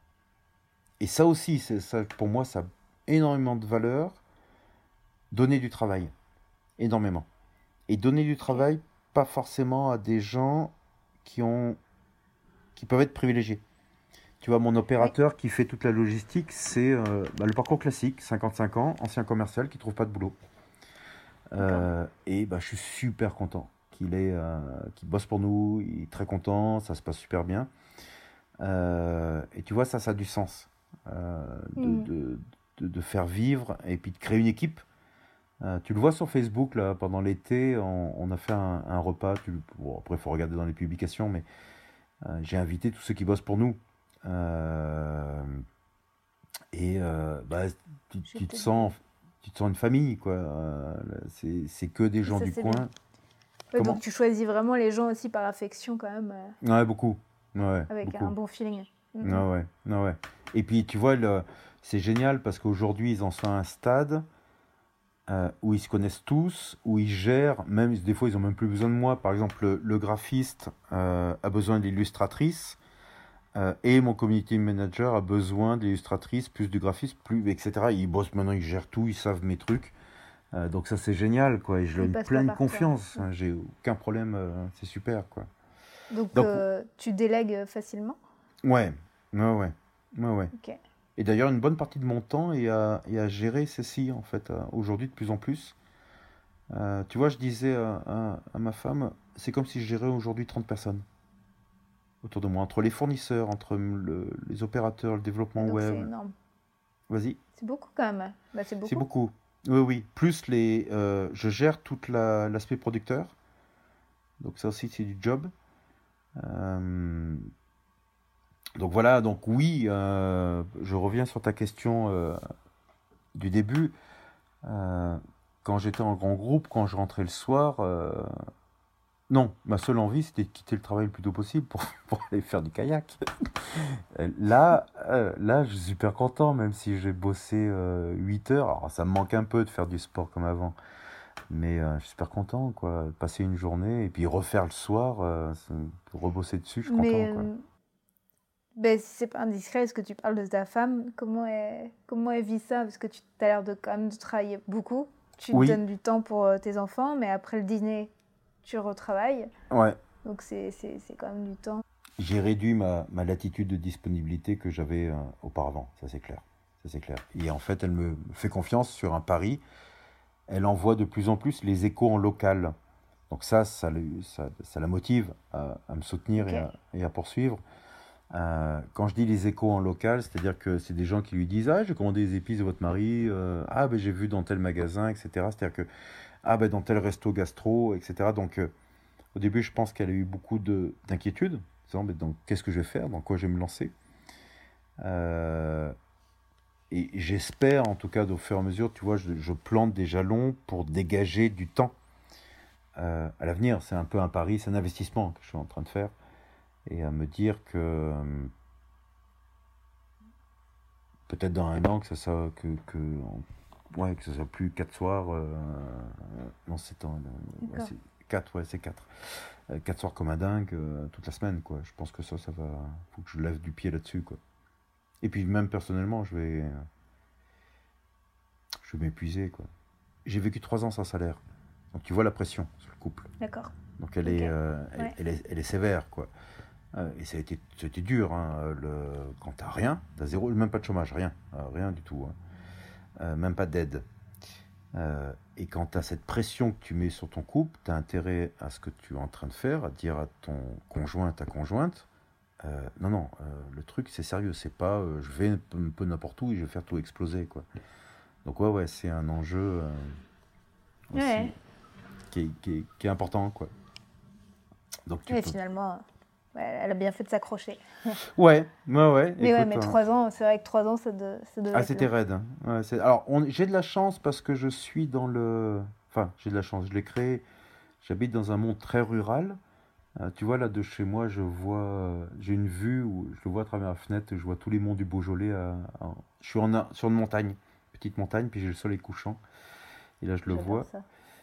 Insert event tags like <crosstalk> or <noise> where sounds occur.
et ça aussi, pour moi, ça a énormément de valeur. Donner du travail. Énormément. Et donner du travail, pas forcément à des gens qui peuvent être privilégiés. Tu vois, mon opérateur qui fait toute la logistique, c'est euh, bah, le parcours classique, 55 ans, ancien commercial qui trouve pas de boulot. Euh, et bah, je suis super content qu'il est, euh, qu'il bosse pour nous, il est très content, ça se passe super bien. Et tu vois, ça, ça a du sens euh, de, de, de- de faire vivre et puis de créer une équipe. Tu le vois sur Facebook, là, pendant l'été, on, on a fait un, un repas. Tu, bon, après, il faut regarder dans les publications, mais j'ai invité tous ceux qui bossent pour nous. Euh, et euh, bah, tu, te sens, tu te sens une famille, quoi. Euh, c'est, c'est que des gens Ça, du coin. Ouais, donc tu choisis vraiment les gens aussi par affection, quand même, euh, Ouais, beaucoup. Ouais, avec beaucoup. un bon feeling. Ah ouais, ah ouais. Et puis tu vois, le- c'est génial parce qu'aujourd'hui ils en sont à un stade euh, où ils se connaissent tous, où ils gèrent, même des fois ils ont même plus besoin de moi. Par exemple, le, le graphiste a besoin d'illustratrices euh, et mon community manager a besoin d'illustratrices, plus du graphiste, plus etc. Ils bossent maintenant, ils gèrent tout, ils savent mes trucs. Euh, donc ça c'est génial quoi. Et je leur pas pleine toi. confiance. hein, J'ai aucun problème, euh, c'est super quoi. Donc, tu délègues facilement? Ouais, ouais, ouais. ouais, ouais. Et d'ailleurs, une bonne partie de mon temps est à, est à gérer ceci, en fait, aujourd'hui de plus en plus. Tu vois, je disais à, à, ma femme, c'est comme si je gérais aujourd'hui 30 personnes autour de moi, entre les fournisseurs, entre le, les opérateurs, le développement web. C'est énorme. Vas-y. C'est beaucoup quand même. Bah, c'est beaucoup. beaucoup. Oui, oui. Plus les, euh, je gère tout l'aspect producteur. Donc ça aussi, c'est du job. Euh, donc voilà, donc oui, euh, je reviens sur ta question du début. quand j'étais en grand groupe, quand je rentrais le soir, non, ma seule envie, c'était de quitter le travail le plus tôt possible <laughs> pour, aller faire du kayak. Euh, là, euh, là, je suis super content, même si j'ai bossé 8 euh, heures. Alors, ça me manque un peu de faire du sport comme avant. Mais je suis super content, quoi. Passer une journée et puis refaire le soir, rebosser dessus, je suis content, quoi. Ben, si c'est pas indiscret, est-ce que tu parles de ta femme? Comment elle, comment elle vit ça? Parce que tu as l'air de quand même de travailler beaucoup. Tu donnes du temps pour tes enfants, mais après le dîner, tu retravailles. Ouais. Donc c'est quand même du temps. J'ai réduit ma, ma, latitude de disponibilité que j'avais euh, auparavant, ça c'est clair. Ça c'est clair. Et en fait, elle me fait confiance sur un pari. Elle envoie de plus en plus les échos en local. Donc ça, ça, ça, ça la motive à, à me soutenir et, à, et, à, poursuivre. Euh, quand je dis les échos en local, c'est-à-dire que c'est des gens qui lui disent Ah, j'ai commandé des épices de votre mari, euh, ah, ben j'ai vu dans tel magasin, etc. C'est-à-dire que ah ben dans tel resto gastro, etc. Donc euh, au début, je pense qu'elle a eu beaucoup d'inquiétude, disant mais donc qu'est-ce que je vais faire, dans quoi je vais me lancer? Euh, et j'espère, en tout cas, au fur et à mesure, tu vois, je, plante des jalons pour dégager du temps euh, à l'avenir. C'est un peu un pari, c'est un investissement que je suis en train de faire. Et à me dire que peut-être dans un an, que ça, ça que ouais, que ce soit plus quatre soirs. Euh, non, c'est quatre, ouais, c'est quatre. Euh, quatre soirs comme un dingue euh, toute la semaine, quoi. Je pense que ça, ça va. Faut que je lève du pied là-dessus, quoi. Et puis même personnellement, je vais, je vais m'épuiser, quoi. J'ai vécu trois ans sans salaire, donc tu vois la pression sur le couple. D'accord. Donc elle, est, elle, est, elle, est, sévère, quoi. et ça a été, dur, hein, le, quand t'as rien, t'as zéro, même pas de chômage, rien, rien du tout. Hein. Euh, même pas d'aide. Euh, et quand tu as cette pression que tu mets sur ton couple, tu as intérêt à ce que tu es en train de faire, à dire à ton conjoint, ta conjointe, euh, non, non, le truc c'est sérieux, c'est pas je vais un peu, n'importe où et je vais faire tout exploser. quoi. Donc ouais, ouais, c'est un enjeu aussi, qui, est, qui, est, important. quoi. Donc, tu finalement, elle a bien fait de s'accrocher. <laughs> ouais, ouais, ouais. Mais ouais, mais trois ans, c'est vrai que trois ans, ça, de, Ah, c'était raide. Ouais, Alors, j'ai de la chance parce que je suis dans le. Enfin, j'ai de la chance, je l'ai créé. J'habite dans un monde très rural. Euh, tu vois, là, de chez moi, je vois. J'ai une vue où je le vois à travers la fenêtre, je vois tous les monts du Beaujolais. Je suis en, sur une montagne, petite montagne, puis j'ai le soleil couchant. Et là, je le vois. Ça.